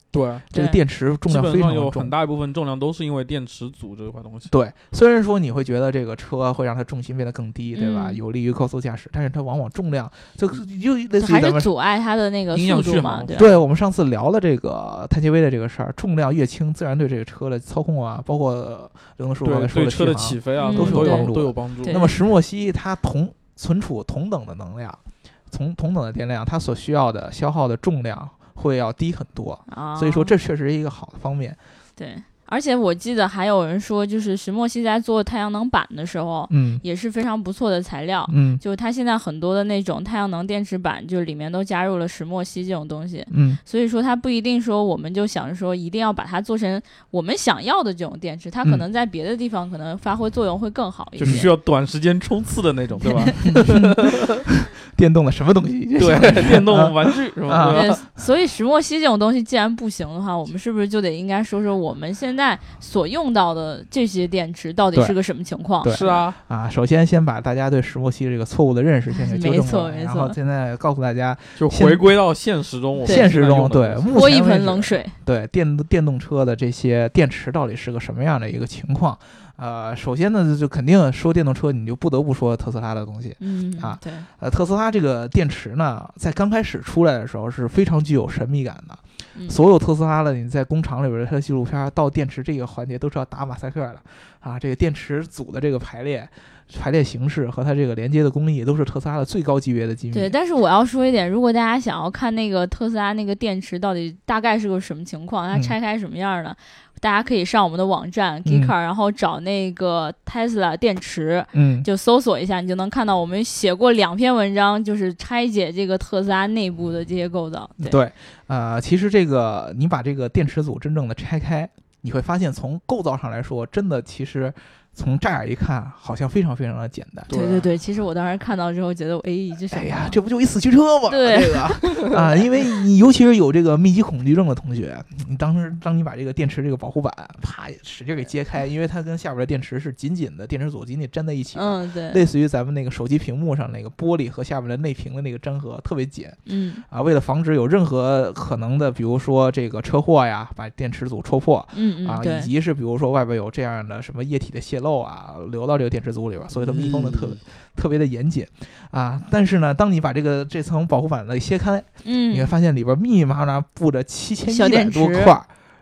对，这对个电池重基量本非上常有的很重。大一部分重量都是因为电池组这块东西。对，虽然说你会觉得这个车会让它重心变得更低，对吧？嗯有利于高速驾驶，但是它往往重量就就类似于还咱是们阻碍它的那个影响速续度嘛，航对吧对我们上次聊了这个碳纤维的这个事儿，重量越轻，自然对这个车的操控啊，包括刘能叔刚才对，说对的车的续航起飞啊，嗯都都都是有帮有助都有帮助。对那么石墨烯它同存储同等的能量，同同等的电量，它所需要的消耗的重量会要低很多。啊，所以说这确实是一个好的方面。对。而且我记得还有人说，就是石墨烯在做太阳能板的时候，嗯也是非常不错的材料。嗯就它现在很多的那种太阳能电池板，就里面都加入了石墨烯这种东西，嗯，所以说它不一定说我们就想说一定要把它做成我们想要的这种电池，它可嗯能在别的地方可能发挥作用会更好一就些。是需要短时间冲刺的那种，对 吧？电动的什么东西？这对， 电动玩具是吧？啊对吧对，所以石墨烯这种东西既然不行的话，我们是不是就得应该说说我们现在所用到的这些电池到底对是个什么情况？对 是啊，啊，首先先把大家对石墨烯这个错误的认识先给纠没正错过来，没然错后现在告诉大家，就现回归到现实中，我们现实现在用中的对东西目泼一前为盆止冷水，对电电动车的这些电池到底是个什么样的一个情况？呃，首先呢，就肯定说电动车，你就不得不说特斯拉的东西。嗯啊，对，呃，特斯拉这个电池呢，在刚开始出来的时候是非常具有神秘感的。嗯所有特斯拉的你在工厂里边的它的纪录片儿到电池这个环节都是要打马赛克的啊。这个电池组的这个排列、排列形式和它这个连接的工艺都是特斯拉的最高级别的机密。对，但是我要说一点，如果大家想要看那个特斯拉那个电池到底大概是个什么情况，它嗯拆开什么样的，大家可以上我们的网站 Geekr，、然后找那个 Tesla 电池，嗯，就搜索一下，你就能看到我们写过两篇文章，就是拆解这个特斯拉内部的这些构造。对，对，呃，其实这个你把这个电池组真正的拆开，你会发现从构造上来说，真的其实从乍眼一看好像非常非常的简单。对对对对，其实我当时看到之后觉得，哎，这什么玩哎意儿？呀，这不就一四驱车吗？对 这个啊，因为你尤其是有这个密集恐惧症的同学，你当时当你把这个电池这个保护板啪使劲给揭开，因为它跟下边的电池是紧紧的，电池组紧紧粘在一起的，嗯，对，类似于咱们那个手机屏幕上那个玻璃和下边的内屏的那个粘合特别紧嗯啊。为了防止有任何可能的，比如说这个车祸呀，把电池组戳破。嗯啊嗯，，对以，及是比如说外边有这样的什么液体的泄漏啊，流到这个电池组里边，所以它密封的特别、特别的严谨啊。但是呢，当你把这个这层保护板呢切开，你会嗯，发现里边密密麻麻布着七千小一百电池多块儿